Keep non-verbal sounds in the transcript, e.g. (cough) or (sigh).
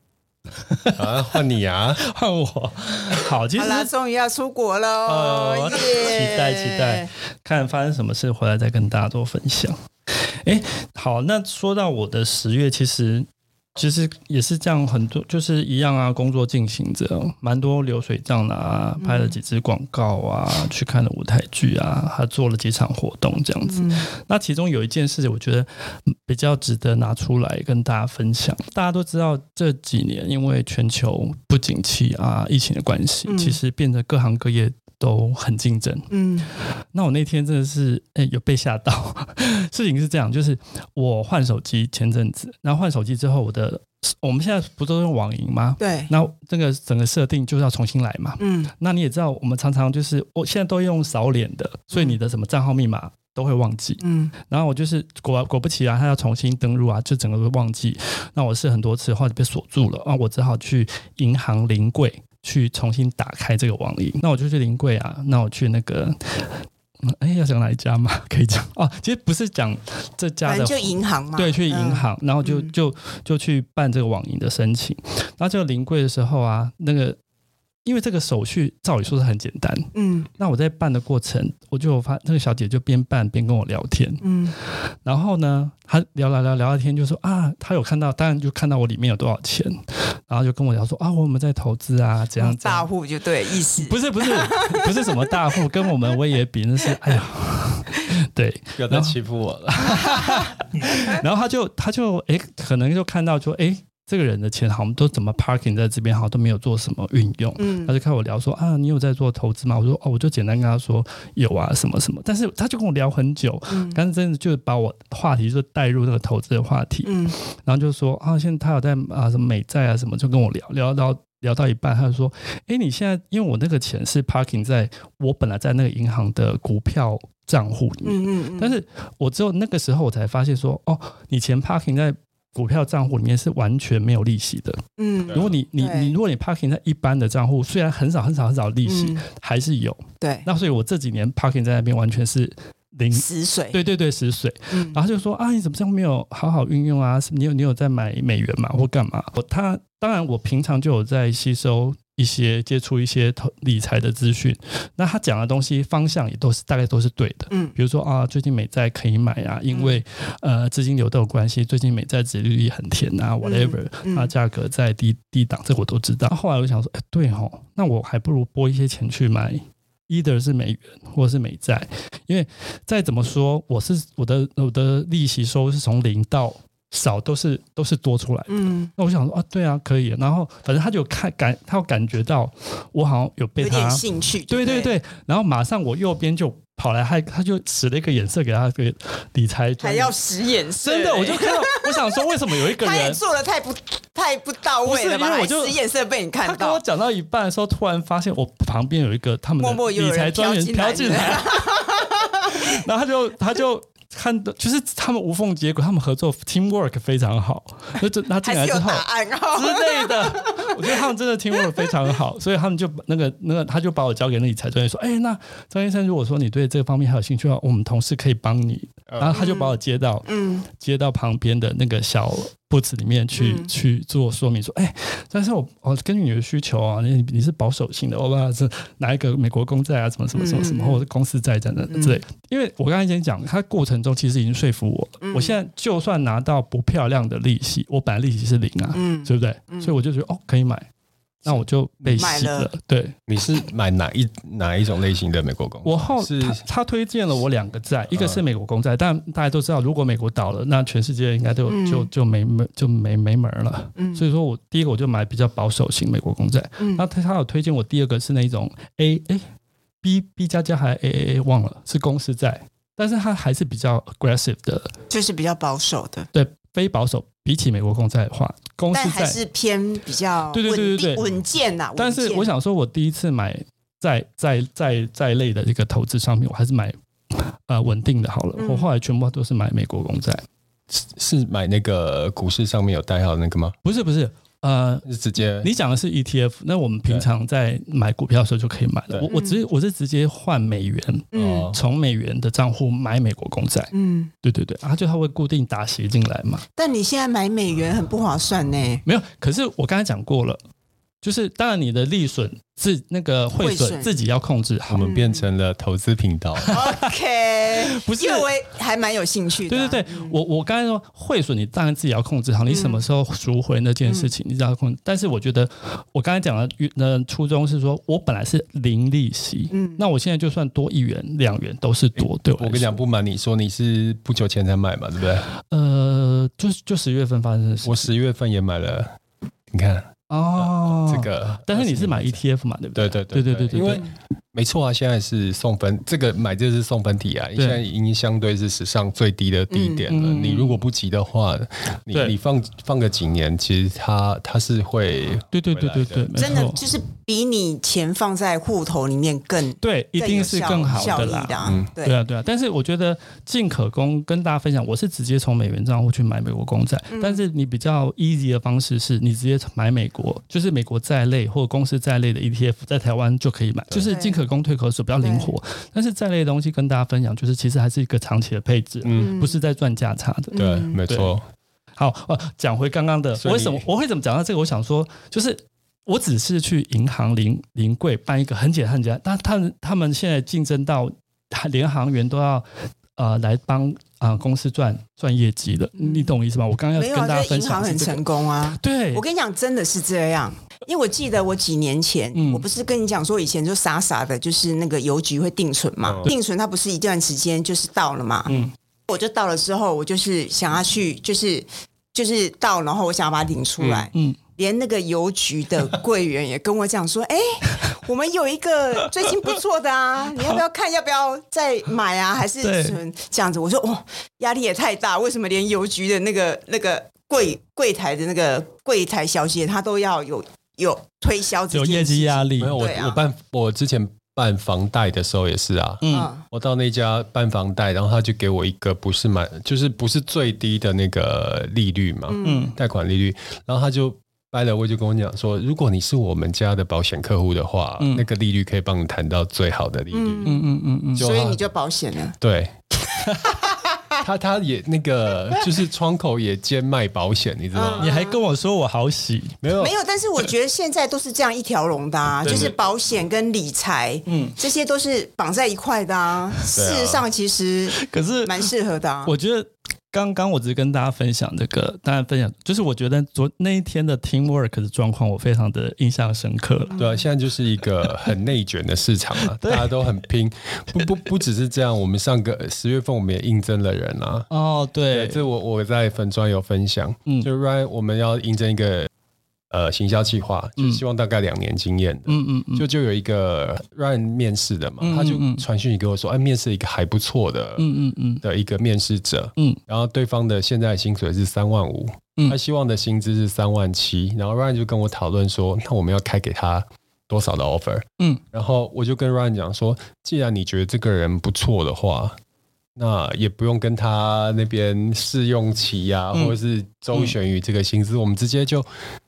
啊，换你啊！换我，好，其实好啦，终于要出国喽呃，耶期待期待，看发生什么事，回来再跟大家多分享。哎，好，那说到我的十月，其实其实也是这样，很多就是一样啊，工作进行着，蛮多流水账的啊，拍了几支广告啊，去看了舞台剧啊，还做了几场活动这样子。嗯那其中有一件事情，我觉得嗯比较值得拿出来跟大家分享。大家都知道，这几年因为全球不景气啊、疫情的关系，嗯其实变得各行各业都很竞争。嗯那我那天真的是，哎、有被吓到。 (laughs) 事情是这样，就是我换手机前阵子，然后换手机之后，我的我们现在不都用网银吗？对，那这个整个设定就是要重新来嘛。嗯那你也知道，我们常常就是我现在都用扫脸的，所以你的什么账号密码都会忘记。嗯然后我就是果果不其然，他要重新登录啊，就整个都忘记。那我是很多次后来被锁住了，啊那我只好去银行临柜去重新打开这个网银。那我就去临柜啊，那我去那个。嗯哎，要讲哪一家吗？可以讲哦。其实不是讲这家反的正就银行嘛，对，去银行，然后就嗯就就去办这个网银的申请。然后这个临柜的时候啊，那个因为这个手续照理说是很简单，嗯，那我在办的过程，我就有发那个小姐就边办边跟我聊天，嗯然后呢，她聊聊聊聊聊天，就说啊，她有看到，当然就看到我里面有多少钱，然后就跟我聊说啊，我们在投资啊，怎样嗯，怎大样。户就对意思，不是不是不是什么大户，跟我们威也比那是哎呀，对， (laughs) 不要再欺负我了。然后他就他就诶，可能就看到说诶，这个人的钱好像都怎么 parking 在这边，好像都没有做什么运用。嗯他就看我聊说啊，你有在做投资吗？我说哦，我就简单跟他说有啊，什么什么。但是他就跟我聊很久，嗯但是真的就把我话题就带入那个投资的话题，嗯然后就说啊，现在他有在啊什么美债啊什么，就跟我聊聊到聊到一半，他就说，诶，你现在因为我那个钱是 parking 在我本来在那个银行的股票账户里面，嗯嗯，但是是我只有那个时候我才发现说，哦，你钱 parking 在股票账户里面是完全没有利息的。嗯对啊如果你你对你，如果你 parking 在一般的账户，虽然很少很少很少利息，嗯还是有。对那所以我这几年 parking 在那边完全是零。死水，对对对，死水。嗯然后就说啊，你怎么这样没有好好运用啊？是你有你有在买美元嘛，或干嘛？我他当然我平常就有在吸收一些接触一些投理财的资讯，那他讲的东西方向也都是大概都是对的。嗯比如说啊，最近美债可以买啊，因为、呃资金流动有关系，最近美债殖利率很甜啊，whatever，、嗯啊价格在低低档，这我都知道。后来我想说，哎，对哦，那我还不如拨一些钱去买。either 是美元或是美债，因为再怎么说，我是我的我的利息收入是从零到少都是都是多出来的。嗯，那我想说啊，对啊，可以。然后反正他就看感，他有感觉到我好像有被有点他，兴趣，对对对不，对。然后马上我右边就跑来，他他就使了一个眼色给他给理财专还员，要使眼色，真的，我就看到，我想说为什么有一个他也人，做的太不太不到位了不是因吧？为还我就使眼色被你他看跟我到，讲到一半的时候，突然发现我旁边有一个他们默的默又有理财人专员飘飘进进来来， (laughs) 然后他就他就。看到就是他们无缝接轨，他们合作 teamwork 非常好。那就他进还来是之有后答，案之哦。类的。我觉得他们真的 teamwork 非常好，所以他们就把那个那个，他就把我交给那理财专员说：“哎、那张先生，如果说你对这方面还有兴趣的话，我们同事可以帮你。”嗯然后他就把我接到嗯，接到旁边的那个小 booth 里面去、嗯去做说明，说：“哎、但是我我根据你的需求啊，你你是保守型的，我把是拿一个美国公债啊，什么什么什么什么，嗯或者公司债等等之类。因为我刚才已经讲，它过程中其实已经说服我了。嗯我现在就算拿到不漂亮的利息，我本来利息是零啊，嗯对不对？所以我就觉得哦，可以买，那我就被买洗了了。对你是买哪一哪一种类型的美国公司？我后是嗯他他推荐了我两个债，一个是美国公债，但大家都知道，如果美国倒了，那全世界应该都嗯就就没门就没没门儿了。嗯所以说我第一个我就买比较保守型美国公债，嗯然后他他有推荐我第二个是那种 A 哎 B B 加加还 A A A 忘了是公司债，但是它还是比较 aggressive 的，就是比较保守的，对非保守。比起美国公债的话，公司但还债是偏比较对对对对稳定对稳健呐。但是稳健我想说，我第一次买在在在在类的这个投资商品，我还是买呃稳定的好了。嗯我后来全部都是买美国公债，是买那个股市上面有代号的那个吗？不是不是，呃，是直接你讲的是 ETF，那我们平常在买股票的时候就可以买了。对我我直接我是直接换美元，嗯哦从美元的账户买美国公债。嗯，对对对，啊，就它会固定打斜进来嘛。但你现在买美元很不划算呢。没有，可是我刚才讲过了，就是当然你的利损自那个汇汇损损自己要控制好我。们变成了投资频 (laughs) 道。 (laughs) OK，不是因为我也还蛮有兴趣的对啊。对对，我我刚才说汇损，你当然自己要控制好，你什么时候赎回那件事情，你只要控制。但是我觉得我刚才讲的呃初衷是说，我本来是零利息，嗯那我现在就算多一元、两元都是多。对我我来跟你说讲，，不瞒你说，你是不久前才买嘛，对不对？呃，就是就十月份发生的事我十月份也买了，你看哦这。个，但是你是买一天。 ETF 嘛，对不对对？对对对对对因为对没错啊，现在是送分，这个买这是送分题啊，现在已经相对是史上最低的低点了。嗯嗯你如果不急的话，你对你放放个几年，其实它它是会对对对对对，没真的错，就是比你钱放在户头里面更对，一定是更好更有效的效啦益。的啊嗯。对对，啊，对啊，但是我觉得进可攻跟大家分享，我是直接从美元账户去买美国公债，但是你比较 easy 的方式是你直接买美国，就是美国债类或公司债类的 ETF，在台湾就可以买，就是进可攻退可守，比较灵活。但是债类的东西跟大家分享，就是其实还是一个长期的配置，嗯，不是在赚价差嗯的。对，没错，好，呃，讲回刚刚的，所以我为什么我会怎么讲到这个？我想说，就是我只是去银行临临柜办一个很简单很简单，但他们他们现在竞争到连行员都要呃来帮啊、公司赚赚业绩了，你懂我意思吗？我刚刚嗯没要有跟大家啊，这分银行享很是这个成功啊。对我，跟你讲，真的是这样，因为我记得我几年前，嗯我不是跟你讲说以前就傻傻的，就是那个邮局会定存嘛，定存它不是一段时间就是到了嘛，哦嗯我就到了之后，我就是想要去，就是就是到，然后我想要把它领出来，嗯，连那个邮局的柜员也跟我讲说， (laughs) 哎、我们有一个最近不错的啊，你要不要看？要不要再买啊？还是对存这样子？我说哦哇，压力也太大，为什么连邮局的那个那个柜柜台的那个柜台小姐，她都要有有推销这有件业绩事压力没，有我对啊我办我之前办房贷的时候也是啊，情？嗯嗯我到那家办房贷，然后他就给我一个不是满，就是不是最低的那个利率嘛，嗯贷款利率，然后他就。掰了，我就跟我讲说，如果你是我们家的保险客户的话，嗯那个利率可以帮你谈到最好的利率。嗯，嗯嗯嗯嗯，就所以他你就保险了。对， (laughs) 他他也那个就是窗口也兼卖保险，你知道吗？你还跟我说我好喜，没有没有，但是我觉得现在都是这样一条龙的啊，对就是保险跟理财，嗯嗯，这些都是绑在一块的啊。对啊事实上，其实可是蛮适合的啊。我觉得刚刚我只是跟大家分享这个，当然分享就是我觉得昨那一天的 teamwork 的状况，我非常的印象深刻了。对啊，现在就是一个很内卷的市场啊，大家都很拼。不不不只是这样，我们上个十月份我们也应征了人啊。哦，对，对，这我我在粉专有分享，嗯就 Ryan 我们要应征一个呃行销计划，就是希望大概两年经验的。嗯嗯嗯，就就有一个 Ryan 面试的嘛，嗯嗯他就嗯传讯息给我说，哎、面试一个还不错的，嗯嗯嗯的一个面试者，嗯然后对方的现在的薪水是三万五，嗯他希望的薪资是三万七，然后 Ryan 就跟我讨论说，那我们要开给他多少的 offer？嗯，然后我就跟 Ryan 讲说，既然你觉得这个人不错的话，那也不用跟他那边试用期呀、嗯或者是周旋于这个薪资，我们直接就